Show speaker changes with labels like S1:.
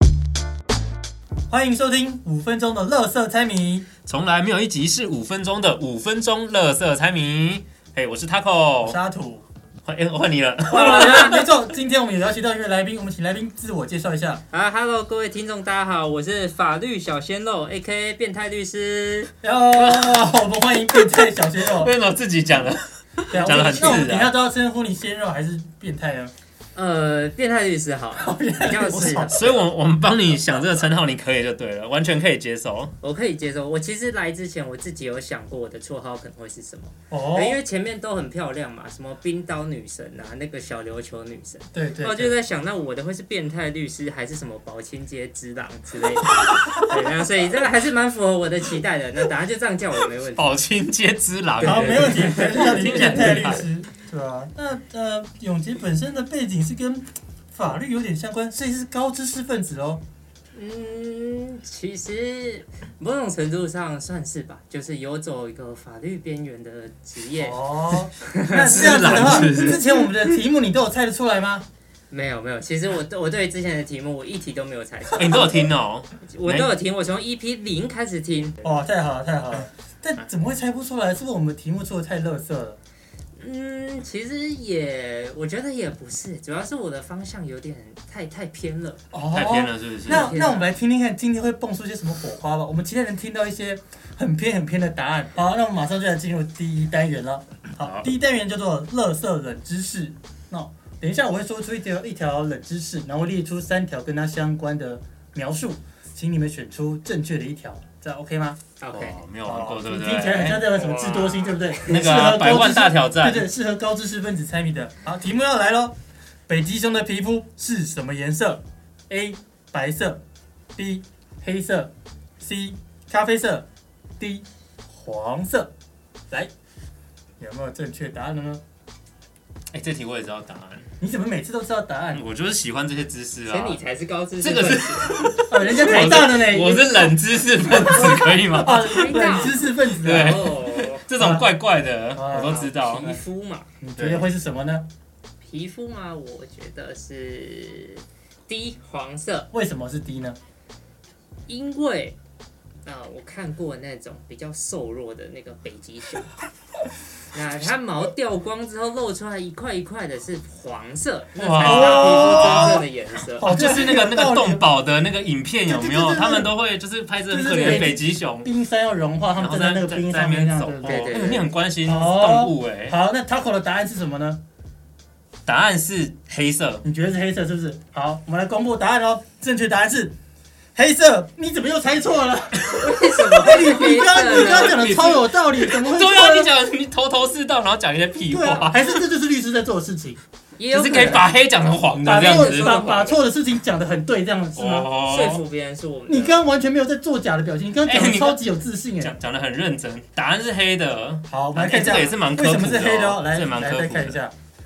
S1: 欢迎收听五分钟的乐色猜谜，
S2: 从来没有一集是五分钟的五分钟乐色猜谜。嘿、我是 Taco，
S1: 沙土。
S2: 换诶换 你了。
S1: 哇没错，今天我们也邀请到一位来宾，我们请来宾自我介绍一下。
S3: 啊，Hello，各位听众，大家好，我是法律小鲜肉，A.K.A. 变态律师。
S1: 然后我们欢迎变态小鲜肉。
S2: 为什么自己讲了？
S1: 对啊，
S2: 讲得很自
S1: 那
S2: 然
S1: 我们等一下都要称呼你鲜肉还是变态啊呢？
S3: 呃，变态律师好，
S1: 变态
S3: 比较
S1: 我
S3: 是
S1: 操，
S2: 所以我我们帮你想这个称号，你可以就对了，完全可以接 受。
S3: 我可以接受。我其实来之前，我自己有想过我的绰号可能会是什么，
S1: 哦
S3: 哎对，因为前面都很漂亮嘛，什么冰岛女神啊，那个小琉球女神，
S1: 对对
S3: 那我啊就
S1: 对，
S3: 在想，那我的会是变态律师，还是什么宝清街之狼之类的？ 对，那所以这个还是蛮符合我的期待的。那等下就这样叫我没问题。
S2: 宝清皆知狼，
S1: 好，没问题，还是要你
S2: 听起来
S1: 变态律 师，对吧？那呃，永杰本身的背景是跟法律有点相关，所以是高知识分子哦。
S3: 嗯，其实某种程度上算是吧，就是游走一个法律边缘的职业。
S1: 哦，那这样子的话，
S2: 自 然是
S1: 之前我们的题目你都有猜得出来吗？
S3: 没有没有，其实我对我对之前的题目我一题都没有猜出
S2: 哎、，你都有听哦、
S3: 我都有听，我从 EP 零开始听。
S1: 哦，太好了，太好了！但怎么会猜不出来？是不是我们题目做的太乐色了？
S3: 嗯，其实也我觉得也不是，主要是我的方向有点太太偏了。
S1: 哦
S2: 太偏。了是不是？
S1: 那
S3: 偏
S1: 那
S3: 了
S1: 我们来听听看，今天会蹦出些什么火花吧？我们期待能听到一些很偏很偏的答案。好，那我们马上就来进入第一单元了。好，
S2: 好
S1: 第一单元叫做“乐色冷知识”。那等一下我会说出一条一条冷知识，然后列出三条跟它相关的描述，请你们选出正确的一条，这样 OK 吗？
S3: OK，
S2: 哦，没有玩过，对不对？
S1: 听起来很像在玩什么智多星，对不对？
S2: 那个
S1: 适合
S2: 啊
S1: 高
S2: 百万
S1: 知识
S2: 大挑战
S1: 对对，适合高知识分子猜谜的。好，题目要来喽。北极熊的皮肤是什么颜色？A. 白色，B. 黑色，C. 咖啡色，D. 黄色。来，有没有正确答案了呢？
S2: 哎、这题我也知道答案，
S1: 你怎么每次都知道答 案？
S2: 我就是喜欢这些知识
S3: 所
S2: 啊
S3: 以。你才是高知识
S2: 这
S3: 分
S2: 个
S3: 子。
S2: 是
S1: 哦，人家台大的呢，
S2: 我是冷知识分子，可以 吗？
S1: 啊，冷知识分子
S2: 对
S1: 啊。
S3: 哦，
S2: 这种怪怪的
S1: 啊
S2: 我都知道。哎
S3: 皮肤嘛，
S1: 你觉得会是什么呢？
S3: 皮肤嘛，我觉得是低黄色。
S1: 为什么是 D 呢？
S3: 因为啊、我看过那种比较瘦弱的那个北极熊， 那它毛掉光之后露出来一块一块的是黄色，那才是它皮肤真正的颜色。
S2: 哦，就是那个那个
S1: 洞
S2: 动保的那个影片有没有
S1: 对对对对？对
S2: 他们都会就是拍这很可怜的北极熊，
S1: 冰山要融化，他们
S2: 然后
S1: 站在
S2: 在
S1: 那个冰
S2: 在那
S1: 上面
S2: 边
S1: 那样，
S2: 走
S1: 对不
S2: 过。
S1: 对？
S3: 对
S2: 哎
S3: 对
S2: 你很关心
S1: 哦
S2: 动物哎。
S1: 好，那 Taco 的答案是什么呢？
S2: 答案是黑色，
S1: 你觉得是黑色是不是？好，我们来公布答案哦。正确答案是黑色。你怎么又猜错 了？
S3: 为什么会是
S1: 你
S3: 黑
S1: 刚刚你刚刚
S3: 色呢？
S1: 讲的超有道理，怎么会错
S2: 对啊，你
S1: 呢？
S2: 讲你头头是道，然后讲一些屁
S1: 对啊，
S2: 话，
S1: 还是这就是律师在做的事情，
S3: 也
S2: 只
S3: 有
S2: 是可以把黑讲成黄的
S1: 把
S2: 这样
S1: 错
S2: 子。
S1: 把把错的事情讲得很对，这样是吗？
S2: 哦
S3: 说服别人是我们的。
S1: 你刚刚完全没有在作假的表情，你刚刚讲
S2: 哎
S1: 的
S2: 你
S1: 超级有自信哎。
S2: 讲讲的很认真，答案是黑的。
S1: 好，我们来看一
S2: 哎这
S1: 下
S2: 个也是蛮科
S1: 为
S2: 普
S1: 什
S2: 的哦
S1: 么是黑的哦，来
S2: 这也蛮
S1: 来
S2: 科
S1: 再
S2: 普的
S1: 看一下。